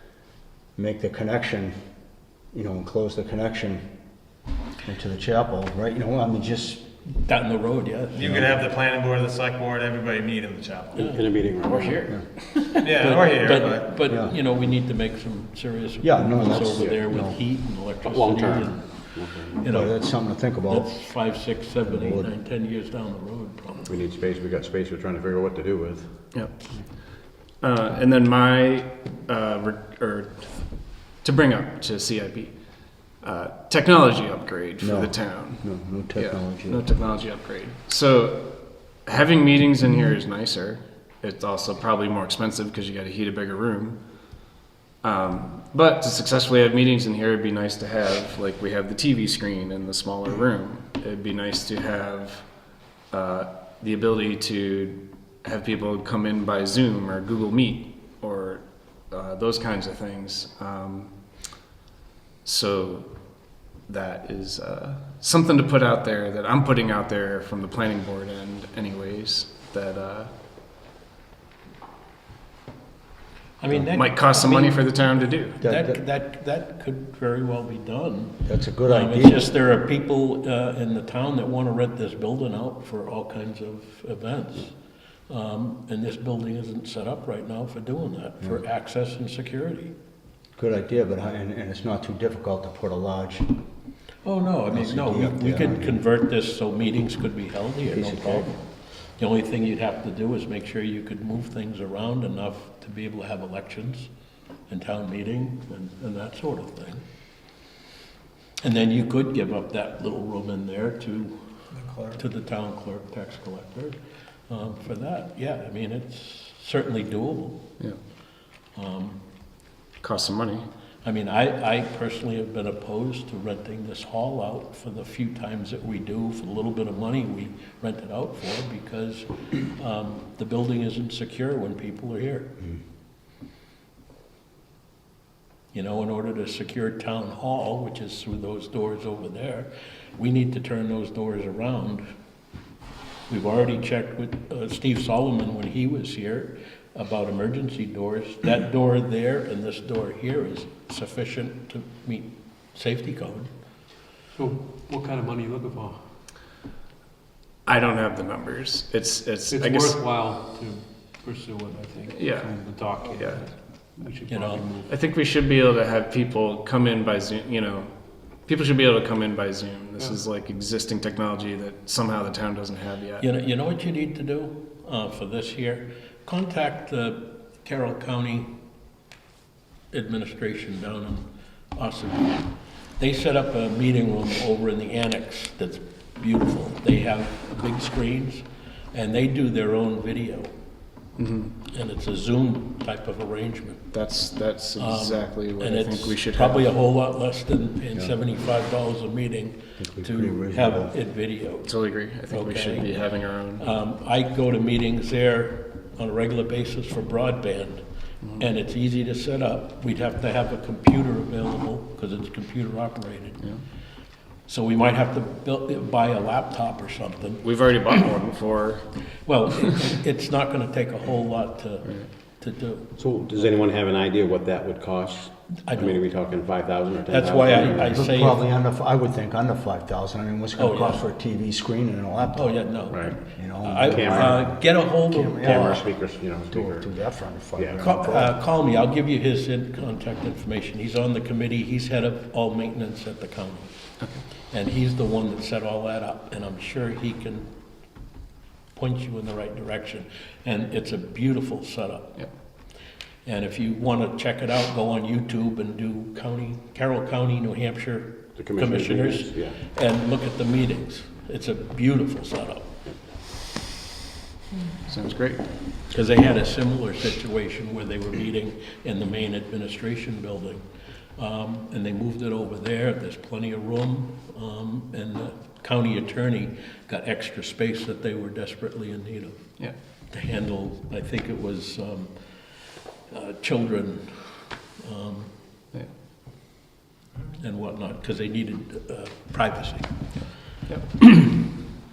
make the connection, you know, and close the connection into the chapel, right? You know, I mean, just, Down the road, yeah. You could have the planning board, the select board, everybody meet in the chapel. in a meeting room. Or here. Yeah, or here, but, But, Yeah. but, you know, we need to make some serious Yeah, no, improvements that's- over there no. with heat and electricity. Long-term. and, You you know, know, that's something to think about. that's five, six, seven, eight, nine, ten years down the road, probably. We need space, we got space, we're trying to figure out what to do with. Yep. Uh, and then my, uh, re- or to bring up to CIP, uh, technology upgrade for No. the town. No, no Yeah, technology. no technology upgrade. So having meetings in here is nicer. It's also probably more expensive because you got to heat a bigger room. Um, but to successfully have meetings in here, it'd be nice to have like we have the TV screen in the smaller room. It'd be nice to have uh, the ability to have people come in by Zoom or Google Meet or uh, those kinds of things. Um, so that is uh, something to put out there that I'm putting out there from the planning board end, anyways. That uh, I mean, that. might cost some I money mean, for the town to do. That- That, that, that could very well be done. That's a good Um, idea. It's just there are people uh, in the town that want to rent this building out for all kinds of events. Um, And this building isn't set up right now for doing that, for access and security. Good idea, but, I- and, and it's not too difficult to put a large Oh, no, I mean, no, LCD we up we there, I could mean. convert this so meetings could be held here, no of cake. problem. The only thing you'd have to do is make sure you could move things around enough to be able to have elections and town meeting and, and that sort of thing. And then you could give up that little room in there to, to the town clerk, tax collector, um, for that. Yeah, I mean, it's certainly doable. Yeah. cost some money. I mean, I, I personally have been opposed to renting this hall out for the few times that we do, for the little bit of money we rent it out for, because um, the building isn't secure when people are here. You know, in order to secure town hall, which is through those doors over there, we need to turn those doors around We've already checked with uh, Steve Solomon when he was here about emergency doors. That door there and this door here is sufficient to meet safety code. So what kind of money you looking for? I don't have the numbers. It's it's, I It's guess worthwhile to pursue it, I think. Yeah. From the document. Yeah. We should You know. probably move. I think we should be able to have people come in by Zoom. You know, people should be able to come in by Zoom. This is like existing technology that somehow the town doesn't have yet. You know, you know what you need to do uh, for this year? Contact the Carroll County Administration down in Austin. They set up a meeting room over in the annex that's beautiful. They have big screens, and they do their own video. Mm-hmm. And it's a Zoom type of arrangement. That's that's Um, exactly what and I it's think we should Probably a have. whole lot less than paying seventy-five dollars a meeting we pretty to have reasonable. it videoed. Totally agree. I think we should Okay. be having our own. Um, I go to meetings there on a regular basis for broadband, and it's easy to set up. We'd have to have a computer available, because it's computer operated. So we might have to build, buy a laptop or something. We've already bought one before. Well, it- it's not gonna take a whole lot to, to do. So does anyone have an idea what that would cost? I mean, are don't. we talking five thousand or ten thousand? That's why I, I say, Probably under, I would think under five thousand, I mean, what's it Oh, gonna yeah. cost for a TV screen and a oh, laptop? yeah, no. Right. You know, I, uh, Camera. get a hold of Bob. Camera, speakers, you know, Do speaker. do that for under five Yeah. grand, no Call, problem. uh, call me, I'll give you his in- contact information. He's on the committee, he's head of all maintenance at the county. And he's the one that set all that up, and I'm sure he can point you in the right direction. And it's a beautiful setup. Yep. And if you want to check it out, go on YouTube and do county, Carroll County, New Hampshire The commissioners' Commissioners, meetings, and look at the meetings. It's a beautiful setup. Sounds great. Because they had a similar situation where they were meeting in the main administration building. Um, And they moved it over there, there's plenty of room, um, and the county attorney got extra space that they were desperately in need of Yeah. to handle, I think it was um, uh, children um, Yeah. and whatnot, because they needed uh, privacy. Yep.